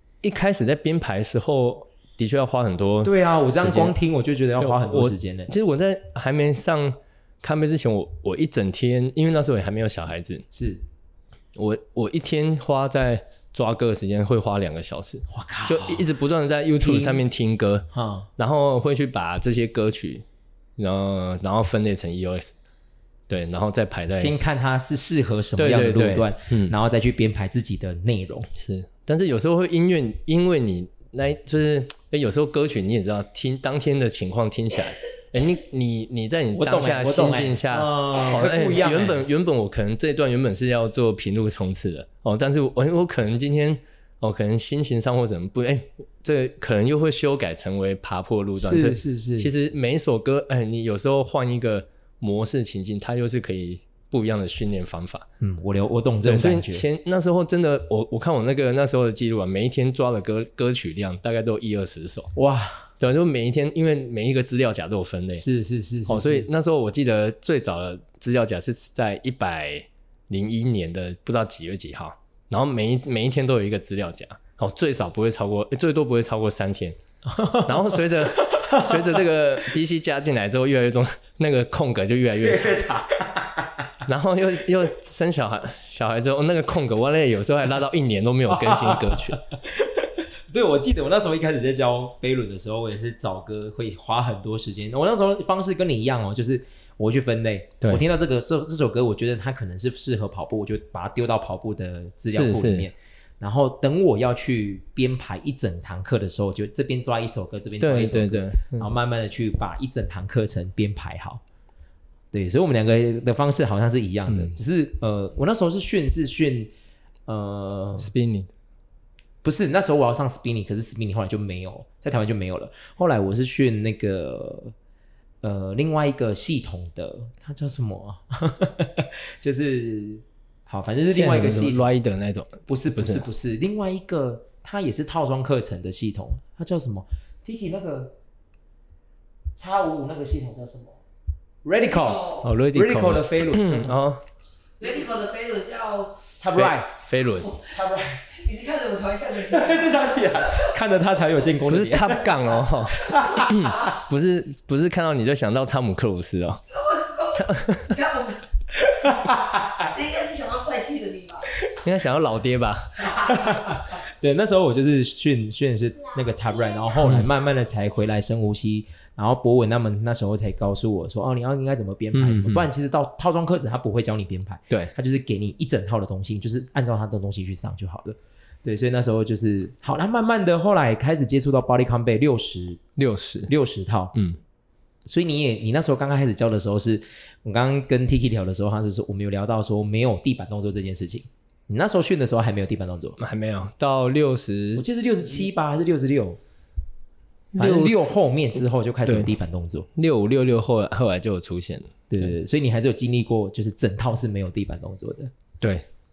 一开始在编排的时候，的确要花很多。，对啊，我这样时间光听我就觉得要花很多时间呢。其实我在还没上咖啡之前，我我一整天，因为那时候也还没有小孩子，是，我我一天花在抓歌的时间会花两个小时，我靠就一一直不断的在 YouTube 上面听歌，哈，然后会去把这些歌曲，然后然后分类成 EOS，对，然后再排在先看它是适合什么样的路对对对段，嗯然后再去编排自己的内容。是，但是有时候会因为因为你那就是，哎，有时候歌曲你也知道，听当天的情况听起来，哎，你你你在你我懂当下哎我懂心哎境下，嗯哦，会哎，不一样原哎本原本我可能这一段原本是要做平路冲刺的，哦，但是我我可能今天。哦，可能心情上或怎么不，哎，这可能又会修改成为爬坡路段。这是是其实每一首歌，哎，你有时候换一个模式情境，它又是可以不一样的训练方法。嗯，我留我懂这对，种所以感觉。前那时候真的，我我看我那个那时候的记录啊，每一天抓的歌歌曲量大概都有一二十首，哇，对，就每一天，因为每一个资料夹都有分类，是是是，哦，是所以是那时候我记得最早的资料夹是在一百零一年的不知道几月几号，然后每一每一天都有一个资料夹，哦，最少不会超过，最多不会超过三天，然后随着随着这个 B C 加进来之后，越来越多，那个空格就越来越长。然后又又生哦小孩，小孩之后那个空格，我那有时候还拉到一年都没有更新歌曲。对，我记得我那时候一开始在教飞轮的时候，我也是找歌会花很多时间。我那时候方式跟你一样哦，就是我会去分类，对我听到这个这这首歌，我觉得它可能是适合跑步，我就把它丢到跑步的资料库是里面。然后等我要去编排一整堂课的时候，我就这边抓一首歌，这边抓一对首歌，对对，嗯然后慢慢的去把一整堂课程编排好。对，所以我们两个的方式好像是一样的，嗯只是呃，我那时候是训是训，呃， ，spinning，不是那时候我要上 spinning，可是 spinning 后来就没有，在台湾就没有了。后来我是训那个呃另外一个系统的，它叫什么啊、 就是好，反正是另外一个嗯系统， rider 那种，不是不不是啊是不是，另外一个它也是套装课程的系统，它叫什么？Tiki 那个叉五五那个系统叫什么？Radical 哦 Radical ，radical Radical 的飞轮叫什 嗯，么哦，的飞轮叫， ？Top 飞 Right 飞轮 Top Right，你是看着我头像的时 候，对，想起来，看着他才有建功不的是脸。 Top 杠哦， 哈不是不是看到你就想到汤姆克鲁斯哦，你看我， 你应该是想到帅气的你吧？应该想到老爹吧？对，那时候我就是训训是那个 Top Right，然后后来嗯慢慢的才回来深呼吸，然后博文他们那时候才告诉我说，哦，你要应该怎么编排，嗯怎么，嗯不然其实到套装课程他不会教你编排。对，他就是给你一整套的东西，你就是按照他的东西去上就好了。对，所以那时候就是好，那慢慢的后来开始接触到 Body Combat 六十六十，六十套，嗯，所以你也你那时候刚开始教的时候是，我刚刚跟 Tiki 聊的时候，他是说我们有聊到说没有地板动作这件事情，你那时候训的时候还没有地板动作，还没有到六十我，记得是六十七吧还是六十六，反正六后面之后就开始有对地板动作，六五六六后来后来就有出现了，对对对，所以你还是有经历过就是整套是没有地板动作的，对，